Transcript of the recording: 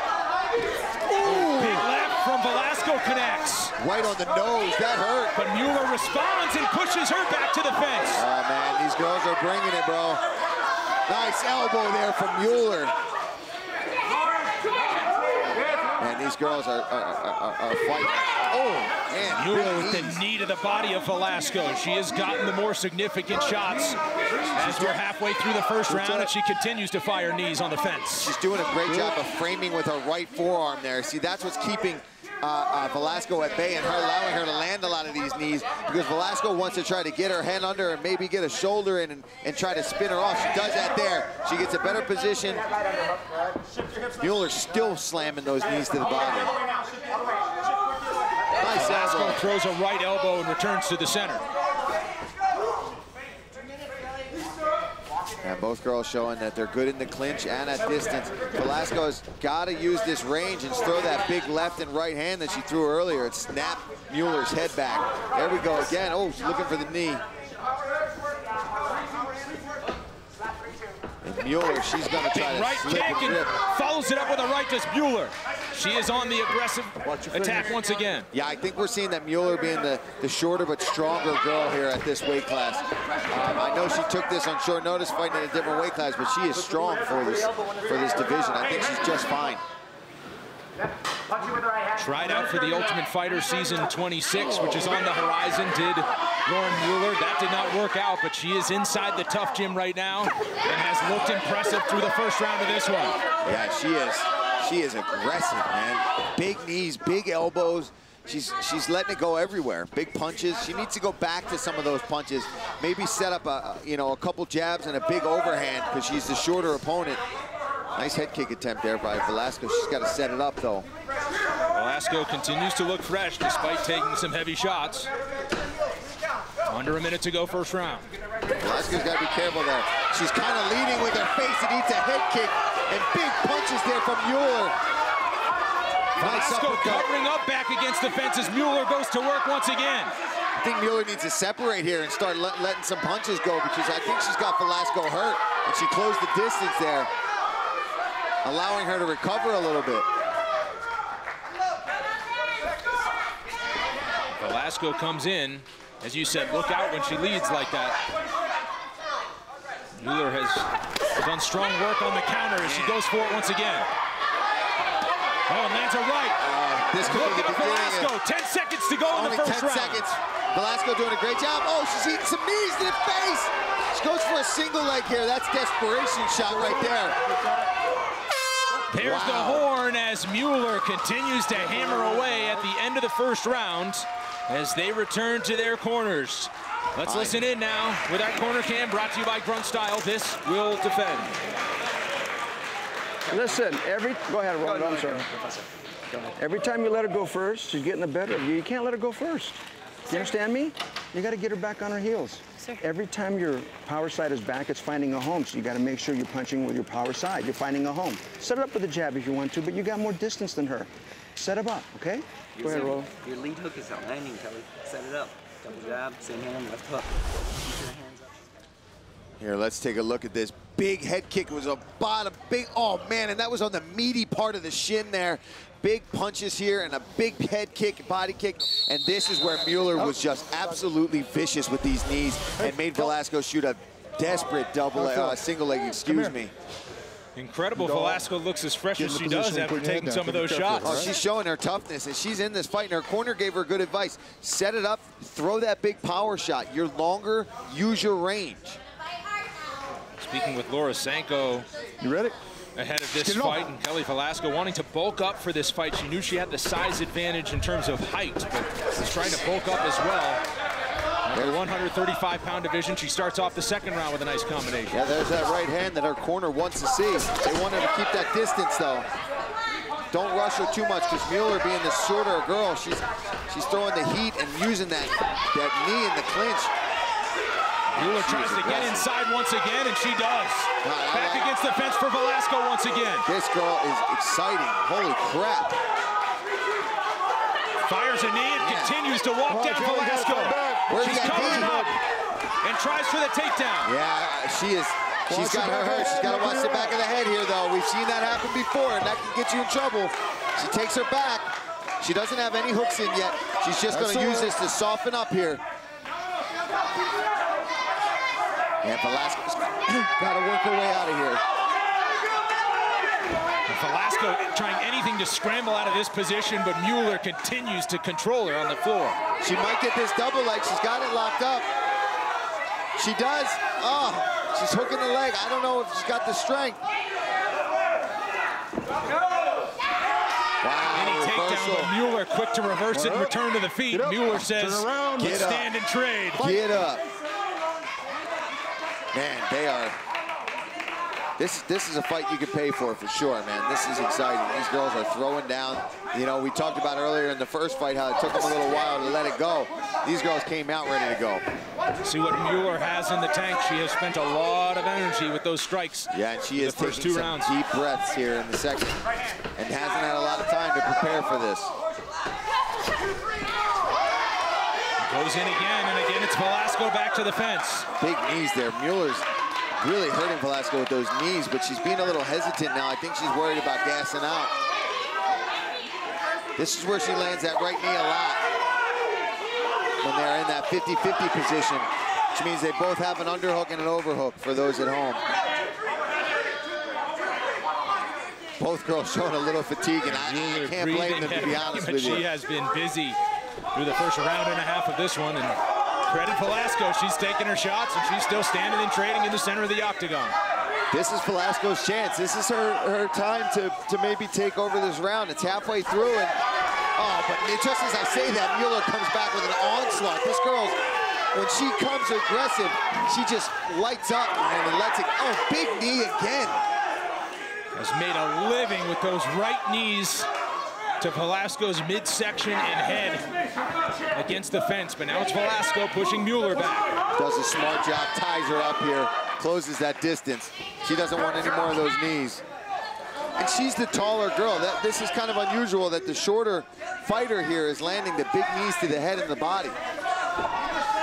Ooh, big left from Velasco connects. Right on the nose, that hurt. But Mueller responds and pushes her back to the fence. Oh, man, these girls are bringing it, bro. Nice elbow there from Mueller. These girls are, are, are, are fighting. Oh, man. Mueller with the knee to the body of Velasco. She has gotten the more significant shots as we're halfway through the first round, and she continues to fire knees on the fence. She's doing a great job of framing with her right forearm there. See, that's what's keeping uh, uh, Velasco at bay and her allowing her to land a lot of these knees because Velasco wants to try to get her hand under and maybe get a shoulder in and, and try to spin her off. She does that there. She gets a better position. Mueller still slamming those knees to the body. Nice Velasco throws a right elbow and returns to the center. And both girls showing that they're good in the clinch and at distance. Velasco's got to use this range and throw that big left and right hand that she threw earlier. It snapped Mueller's head back. There we go again. Oh, she's looking for the knee. Mueller, she's going to try to right kick and, and follows it up with a right to Mueller. She is on the aggressive attack once again. Yeah, I think we're seeing that Mueller being the, the shorter but stronger girl here at this weight class. Um, I know she took this on short notice fighting in a different weight class, but she is strong for this, for this division. I think she's just fine. Tried out for the Ultimate Fighter Season 26, which is on the horizon, did Lauren Mueller. That did not work out, but she is inside the TUF gym right now and has looked impressive through the first round of this one. Yeah, she is. She is aggressive, man. Big knees, big elbows. She's she's letting it go everywhere. Big punches. She needs to go back to some of those punches. Maybe set up a you know a couple jabs and a big overhand because she's the shorter opponent. Nice head kick attempt there by Velasco. She's got to set it up, though. Velasco continues to look fresh despite taking some heavy shots. Under a minute to go first round. Velasco's got to be careful there. She's kind of leading with her face and eats a head kick and big punches there from Mueller. Velasco covering up back against the fence as Mueller goes to work once again. I think Mueller needs to separate here and start let, letting some punches go because I think she's got Velasco hurt and she closed the distance there allowing her to recover a little bit. Velasco comes in. As you said, look out when she leads like that. Mueller has done strong work on the counter as she goes for it once again. Oh, and lands a right. Uh, this could Look be the at Velasco. 10 seconds to go in the first 10 round. seconds. Velasco doing a great job. Oh, she's eating some knees to the face. She goes for a single leg here. That's desperation shot right there. There's the horn as Mueller continues to hammer away at the end of the first round as they return to their corners. Let's Aye. listen in now with our corner cam brought to you by Grunt Style. This will defend. Listen, every go ahead, Ronald. I'm sorry. Every time you let her go first, she's getting the better of you. You can't let her go first. Do You understand me? You got to get her back on her heels. Every time your power side is back, it's finding a home. So you got to make sure you're punching with your power side. You're finding a home. Set it up with a jab if you want to, but you got more distance than her. Set it up, okay? Go ahead, Roland. Your lead hook is not landing, Kelly. Set it up. Double jab, same hand, left hook. Keep your hands up. Here, let's take a look at this. Big head kick it was a bottom, big, oh man, and that was on the meaty part of the shin there. Big punches here and a big head kick, body kick. And this is where Mueller was just absolutely vicious with these knees and made Velasco shoot a desperate double, uh, single leg, excuse me. Incredible. Velasco looks as fresh as she does after put your head taking some of those shots. Oh, she's showing her toughness, and she's in this fight, and her corner gave her good advice. Set it up, throw that big power shot. You're longer, use your range. Speaking with Laura Sanko You ready? ahead of this get it on. fight, and Kelly Velasco wanting to bulk up for this fight. She knew she had the size advantage in terms of height, but was trying to bulk up as well. At the 135 pound division, she starts off the second round with a nice combination. Yeah, there's that right hand that her corner wants to see. They want her to keep that distance, though. Don't rush her too much, because Mueller, being the shorter girl, she's she's throwing the heat and using that, that knee in the clinch. Mueller tries to get inside once again, and she does. Back against the fence for Velasco once again. This girl is exciting. Holy crap. Fires a knee and Yeah. continues to walk on, down gotta Velasco. Fight back. Where's She's that covering up and tries for the takedown. Yeah, she is. She's Watch the got her back of hurt. the She's head, got to watch the back of the head here, though. We've seen that happen before, and that can get you in trouble. She takes her back. She doesn't have any hooks in yet. She's just going to use this to soften up here. And Velasco's got to work her way out of here. Velasco trying anything to scramble out of this position, but Mueller continues to control her on the floor. She might get this double leg. She's got it locked up. She does. Oh, she's hooking the leg. I don't know if she's got the strength. Any Wow, takedown, reversal. but Mueller quick to reverse it and return to the feet. Mueller says, around. let's Get up. stand and trade. Get up. Man, they are. This this is a fight you can pay for for sure, man. This is exciting. These girls are throwing down. You know, we talked about earlier in the first fight how it took them a little while to let it go. These girls came out ready to go. See what Mueller has in the tank. She has spent a lot of energy with those strikes. Yeah, and she is the first taking two rounds. deep breaths here in the second, and hasn't had a lot of time to prepare for this. Goes in again, and again it's Velasco back to the fence. Big knees there. Mueller's really hurting Velasco with those knees, but she's being a little hesitant now. I think she's worried about gassing out. This is where she lands that right knee a lot when they're in that 50-50 position, which means they both have an underhook and an overhook for those at home. Both girls showing a little fatigue, and I, I can't blame them, to be honest with you. She has been busy through the first round and a half of this one, and credit Velasco. She's taking her shots, and she's still standing and trading in the center of the octagon. This is Velasco's chance. This is her, her time to, to maybe take over this round. It's halfway through, and oh, but just as I say that, Mueller comes back with an onslaught. This girl's, when she comes aggressive, she just lights up and lets it, oh, big knee again. Has made a living with those right knees to Velasco's midsection and head against the fence. But now it's Velasco pushing Mueller back. Does a smart job, ties her up here, closes that distance. She doesn't want any more of those knees. And she's the taller girl. That, this is kind of unusual that the shorter fighter here is landing the big knees to the head and the body.